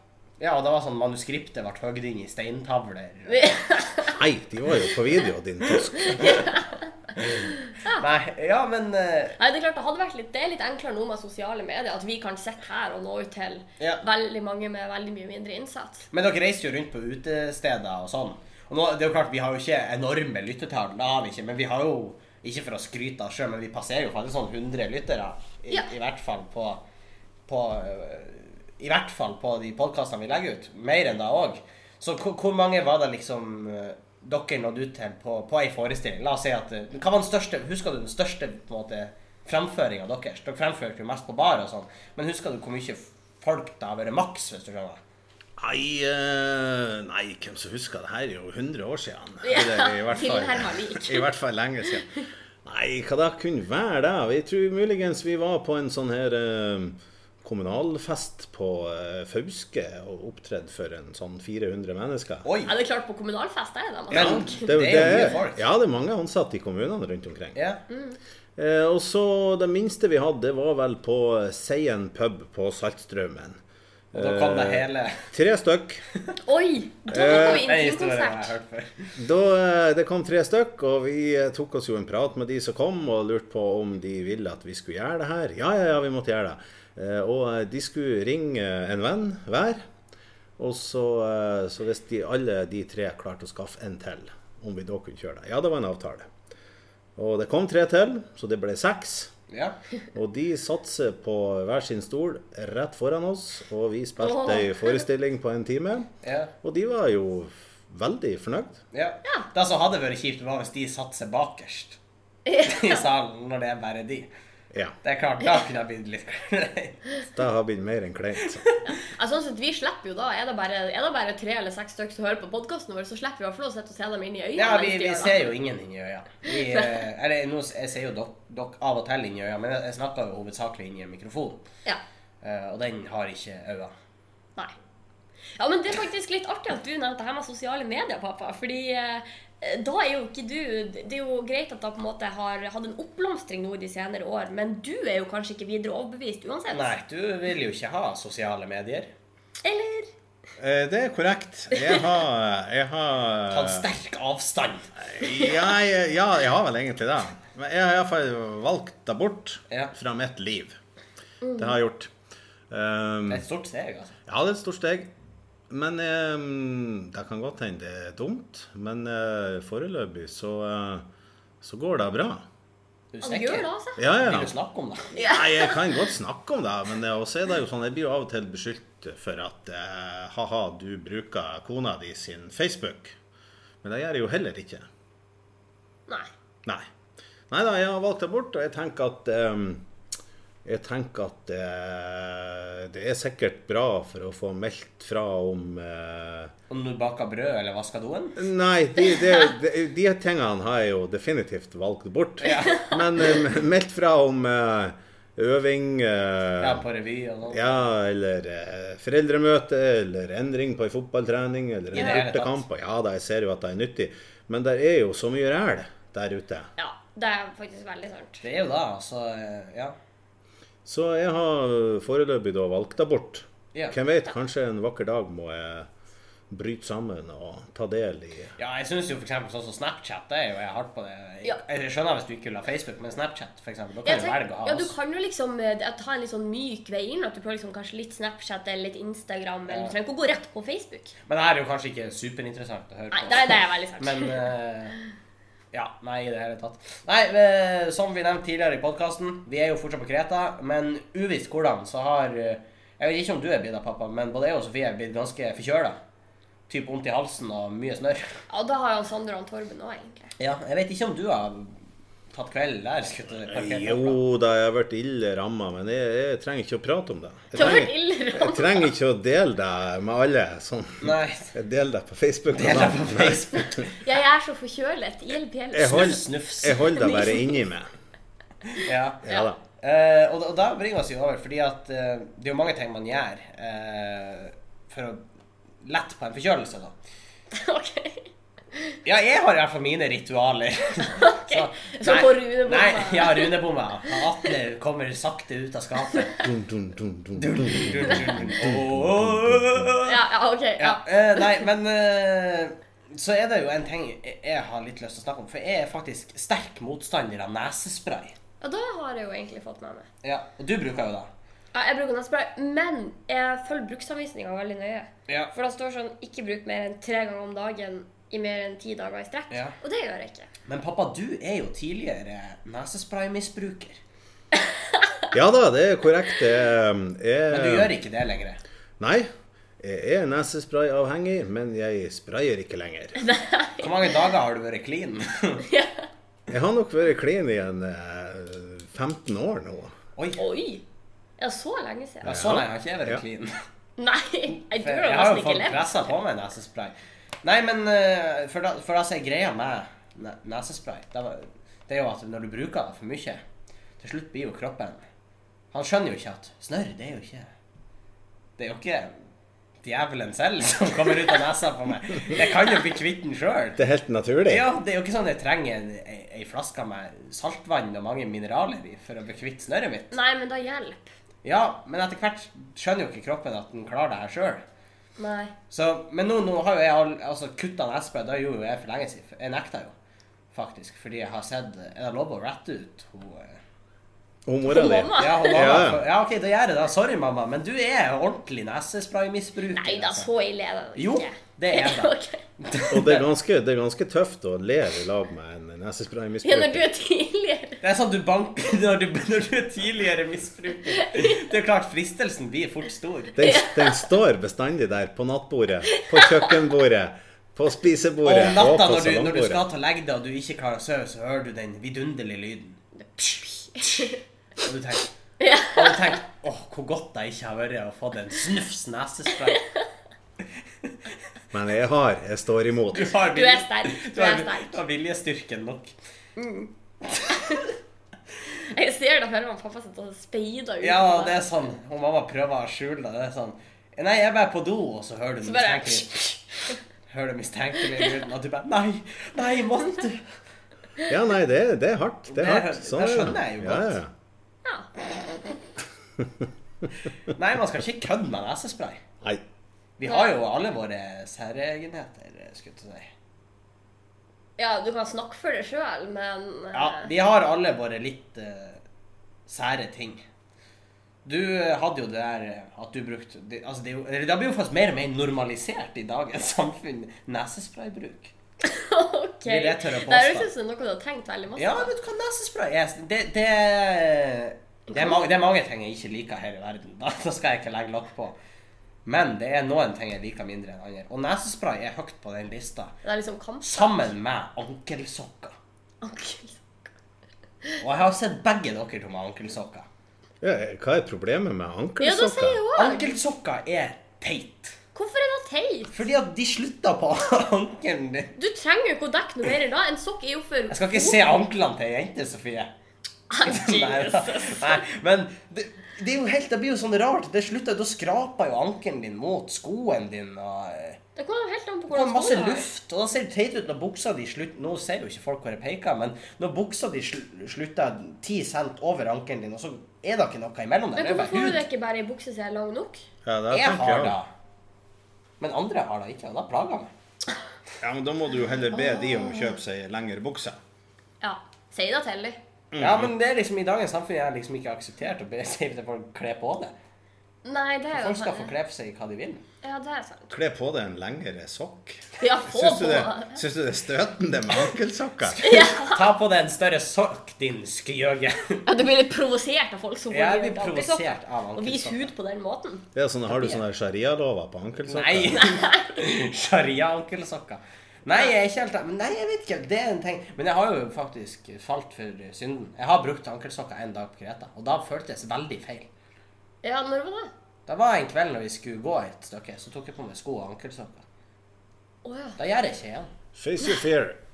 ja, og det var sånn manuskriptet ble høgd inn i steintavler. Nei, de var jo på video, din tosk. Nei, ja, men eh, Nei, Det er klart, det hadde vært litt, det er litt enklere nå med sosiale medier, at vi kan sitte her og nå ut til Ja. veldig mange med veldig mye mindre innsats. Men dere reiser jo rundt på utesteder og sånn. Og nå, det er jo klart, Vi har jo ikke enorme lyttetall, det har vi ikke, men vi har jo Ikke for å skryte av sjøl, men vi passerer jo faktisk sånn 100 lyttere. I, Ja. i hvert fall på, på øh, I hvert fall på de podkastene vi legger ut. Mer enn det òg. Så hvor, hvor mange var det liksom øh, dere nådde ut til på, på ei forestilling? La oss si at øh, Hva var den største Husker du den største på en måte framføringa deres? Dere fremførte jo mest på bar og sånn, men husker du hvor mye folk det har vært maks, hvis du skjønner? Nei, eh, nei, hvem som husker det her er jo 100 år siden. Ja, Eller i, hvert til Herman fall, Vik. I hvert fall lenge siden. Nei, hva da kunne være det? Vi tror muligens vi var på en sånn her eh, kommunalfest på eh, Fauske og opptredde for en sånn 400 mennesker. Oi! Ja, det er klart, på kommunalfest er det da, Men- men det Det, er jo mye er- folk. Ja, det er mange ansatte i kommunene rundt omkring. Ja. Eh, og så det minste vi hadde, det var vel på Seien pub på Saltstraumen. Og da kom det hele Tre stykk. Oi! Da Eh, tok vi Den historien jeg har intimkonsert. hørt før. Da, eh, det kom tre stykk, og vi eh, tok oss jo en prat med de som kom, og lurte på om de ville at vi skulle gjøre det her. Ja, ja, ja, vi måtte gjøre det. Eh, Og eh, de skulle ringe eh, en venn hver. Og så, eh, så hvis de, alle de tre klarte å skaffe en til, om vi da kunne kjøre det. Ja, det var en avtale. Og det kom tre til, så det ble seks. Ja. Og de satser på hver sin stol rett foran oss, og vi Åh. spilte ei forestilling på en time. Ja. Og de var jo veldig fornøyd. Ja. Det som hadde vært kjipt, var hvis de satte seg bakerst i salen når det er bare de. Ja. Det er klart, da kunne jeg blitt litt kleint. Det har blitt mer enn kleint. Ja, sånn sett, vi slipper jo da, er det bare, er det bare tre eller seks stykker som hører på podkasten vår, så slipper vi i hvert fall å sitte og se dem inn i øynene. Ja, vi, mens de vi gjør det. ser jo ingen inn i øya. Vi, eh, eller nå, s- jeg ser jo dere dere av og til inn i øya, men jeg jeg snakker jo hovedsakelig inn i en mikrofon. Ja. Eh, Og den har ikke øyne. Nei. Ja, men det er faktisk litt artig at du nevnte det her med sosiale medier, pappa. Fordi eh, da er jo ikke du Det er jo greit at da på en måte har hatt en oppblomstring nå i de senere år, men du er jo kanskje ikke videre overbevist uansett? Nei, du vil jo ikke ha sosiale medier. Eller? Eh, Det er korrekt. Jeg har, jeg Ta har en sterk avstand. ja, jeg, ja, jeg har vel egentlig det. Men jeg har iallfall valgt det bort Ja. fra mitt liv. Det har jeg gjort. Um, Det er et stort steg, altså. ja, det er et stort steg. Men eh, det kan godt hende det er dumt. Men eh, foreløpig så, eh, så går det bra. Er Du Ja, du gjør det, altså? Ja, ja. Vil du snakke om det? Nei, jeg kan godt snakke om det, men det- også er det jo sånn, jeg blir jo av og til beskyldt for at eh, ha-ha, du bruker kona di sin Facebook. Men det gjør jeg jo heller ikke. Nei. Nei. Nei da, jeg har valgt det bort, og jeg tenker at eh, jeg tenker at eh, det er sikkert bra for å få meldt fra om eh, Om du baker brød eller vasker doen? Nei, de, de, de, de tingene har jeg jo definitivt valgt bort. Ja. Men eh, meldt fra om eh, øving eh, Ja, på revy og sånn. Ja, eller eh, foreldremøte, eller endring på en fotballtrening, eller I en det hele tatt. bortekamp. Og Ja da, jeg ser jo at det er nyttig, men der er jo så mye ræl der ute. Ja. Det er faktisk veldig sant. Det er jo da, altså eh, Ja. Så jeg har foreløpig da valgt abort. Ja. Hvem vet, kanskje en vakker dag må jeg bryte sammen og ta del i Ja, jeg syns jo for eksempel sånn som Snapchat, det er jo jeg er hardt på det. Jeg, Ja. jeg skjønner hvis du ikke vil ha Facebook, men Snapchat, for eksempel, da Jeg kan du tenker- velge å ha altså? ja, du oss. kan jo liksom eh, ta en litt sånn myk vei inn. At du prøver liksom kanskje litt Snapchat eller litt Instagram. Eller, Ja. Du trenger ikke å gå rett på Facebook. Men det her er jo kanskje ikke superinteressant å høre Nei, på. det, er- det er veldig sant. Men eh, Ja, nei, i det hele tatt. Nei, eh, som vi nevnte tidligere i podkasten, vi er jo fortsatt på Kreta, men uvisst hvordan, så har eh, Jeg vet ikke om du er blitt det, pappa, men både jeg og Sofie er blitt ganske forkjøla. Typ vondt i halsen og mye snørr. Ja, da har jo Sander og han Torben òg, egentlig. Ja, jeg vet ikke om du har tatt kvelden der. skulle jeg til å parkere pappa. Jo da, jeg har vært ille ramma, men jeg, jeg trenger ikke å prate om det. Jeg Det har vært trenger, ille jeg trenger ikke å dele det med alle. Sånn. Nei. Jeg deler det på Facebook. og Det er da- på Facebook. Ja, jeg er så forkjølet. Hjelp, hjelp. Jeg holder, Snufs. jeg holder det bare inni meg. Ja. Ja da. Eh, og, da- og da bringer vi oss jo over, fordi at eh, det er jo mange ting man gjør eh, for å lette på en forkjølelse, da. Ok. Ja, jeg har i hvert fall mine ritualer. okay. Så på Runebomma. Nei, ja, runebomma. Atle kommer sakte ut av skapet. Dun, dun, dun, dun, dun. Dun, dun, dun. Åh. Ja, ja, ok. Ja. Ja, eh, nei, men eh, så er det jo en ting jeg- jeg har litt lyst til å snakke om, for jeg er faktisk sterk motstander av nesespray. ja, da har jeg jo egentlig fått med meg. Ja, og du bruker jo det. Ja, jeg bruker nesespray, men jeg følger bruksanvisninga veldig nøye. Ja. For det står sånn 'ikke bruk mer enn tre ganger om dagen' i mer enn ti dager i strekk. Ja. Og det gjør jeg ikke. Men pappa, du er jo tidligere nesespraymisbruker. Ja da, det er korrekt. Jeg, jeg, Men du gjør ikke det lenger. Nei. Jeg er nesesprayavhengig, men jeg sprayer ikke lenger. Hvor mange dager har du vært clean? Jeg har nok vært clean i en eh, 15 år nå. Oi. Oi! Ja, så lenge Ja, siden? så lenge har ikke jeg vært Ja. clean. Nei! Jeg For tror jeg jeg har nesten jo ikke fått levd. pressa på meg nesespray. Nei, men eh, for da, for da så er greia med ne- nesespray det, var- det er jo at når du bruker det for mye, til slutt blir jo kroppen Han skjønner jo ikke at snørr, det er jo ikke Det er jo ikke djevelen selv som kommer ut av nesa på meg. Jeg kan jo bli kvitt den sjøl. Det er helt naturlig. Ja, det er jo ikke sånn at jeg trenger en- ei ei flaske med saltvann og mange mineraler i for å bli kvitt snørret mitt. Nei, men da hjelp. Ja, men etter hvert skjønner jo ikke kroppen at den klarer det her sjøl. Nei. Så, men nå, nå har jo jeg all- altså, kutta nesespray. Det gjorde jo jeg for lenge siden. Jeg nekta jo, faktisk. Fordi jeg har sett Er det lov å rette ut hun eh, Og mora di. Mamma. Ja, hun mamma. Ja. for- Ja, OK, da gjør jeg det. Sorry, mamma, men du er ordentlig nesespraymisbruker. Nei da, altså. så ille er det Jo, det er det. Ok. Og det er, ganske, det er ganske tøft å leve i lag med en Ja, når du nesespraymisbruker. er tidligere Det er sånn du banker når du, når du er tidligere misbruker. Det er klart, fristelsen blir fort stor. Den, den står bestandig der på nattbordet, på kjøkkenbordet, på Og spisebordet om og natta på når du, når du skal salongbordet. til å legge deg og du ikke klarer å sove, så hører du den vidunderlige lyden. Og du tenker Og du tenker åh, hvor godt det ikke har vært å få en snufs nesespray. Men jeg har, jeg står imot. Du, har Du er sterk. Du har- er sterk. Du har viljestyrken nok. Jeg ser det for meg pappa sitter og speider ut. Ja, det er sånn. Og mamma prøver å skjule det. Det er sånn Nei, jeg er bare på do, og så hører du Så bare mistenkelig Hører du mistenkelig lyden, og du bare Nei, nei, måtte du? Ja, nei, det, er- det er hardt. Det er Det- hardt. det er skjønner jeg jo Ja, godt. ja. Ja. Nei, man skal ikke kødde med nesespray. Nei. Vi har jo alle våre særegenheter, skulle jeg til å si. ja, du kan snakke for deg sjøl, men eh, Ja, vi har alle våre litt eh, sære ting. Du eh, hadde jo det der eh, at du brukte det, altså det, er jo- eller det blir jo faktisk mer og mer normalisert i dagens samfunn, nesespraybruk. Ok. Vil jeg tørre å Det påstå? høres ut som noe du har tenkt veldig masse Ja, på. vet du hva nesespray er? Det, det, det, er mange, det er mange ting jeg ikke liker her i verden. Da, da skal jeg ikke legge lokk på. Men det er noen ting jeg liker mindre enn andre. Og nesespray er høyt på den lista. Det er liksom kamp. Sammen med ankelsokker. Onkel. Og jeg har sett begge dere to med ankelsokker. Ja, hva er problemet med Ja, da sier ankelsokker? jeg òg. Ankelsokker er teit. Hvorfor er det teit? Fordi at de slutter på ankelen din. Du trenger jo ikke å dekke noe mer da. En sokk er jo for Jeg skal ikke se anklene til ei jente, Sofie. Ah, Nei, da. Nei, men det, det, er jo helt, det blir jo sånn rart. Det slutter, Da skraper jo ankelen din mot skoen din. og eh, Det kommer jo helt an på Det kommer hvordan masse skoene er. luft, og da ser det teit ut når buksa di slutt, Nå ser jo ikke folk hvor jeg peker, men når buksa di sl- slutter 10 cent over ankelen din, og så er det ikke noe imellom der. Men Det er hvorfor får bare du det hud. ikke bare i bukse som er lang nok? Ja, det Jeg tenker har jeg det. også. Men andre har det ikke, og da plager jeg meg. Ja, men da må du jo heller be de om å Ah. kjøpe seg lengre bukser. Ja. Si det til dem. Mm. Ja, men det er liksom i dagens samfunn jeg har liksom ikke akseptert å be si til folk kle på det. Nei, det er jo sånn- Folk skal få kle på seg hva de vil. Ja, det er sant. Kle på deg en lengre sokk. Ja, få Syns du, på! det, syns du det er støtende med ankelsokker? Ta på deg en større sokk, din skjøge. Ja, du blir litt provosert av folk som går Jeg i blir dampesokker. provosert av ankelsokker. Og viser hud på den måten. Det er sånn, har du sånne sharialover på ankelsokker? Nei! Sharia-ankelsokker. Nei, jeg er ikke helt men Nei, jeg vet ikke. Det er en ting. Men jeg har jo faktisk falt for synden. Jeg har brukt ankelsokker en dag på Kreta, og da føltes veldig feil. Ja, når var det? Det var en kveld når vi skulle gå et stykke, så tok jeg på meg sko og ankelsokker. Å ja. Da gjør jeg ikke igjen. Face your fear.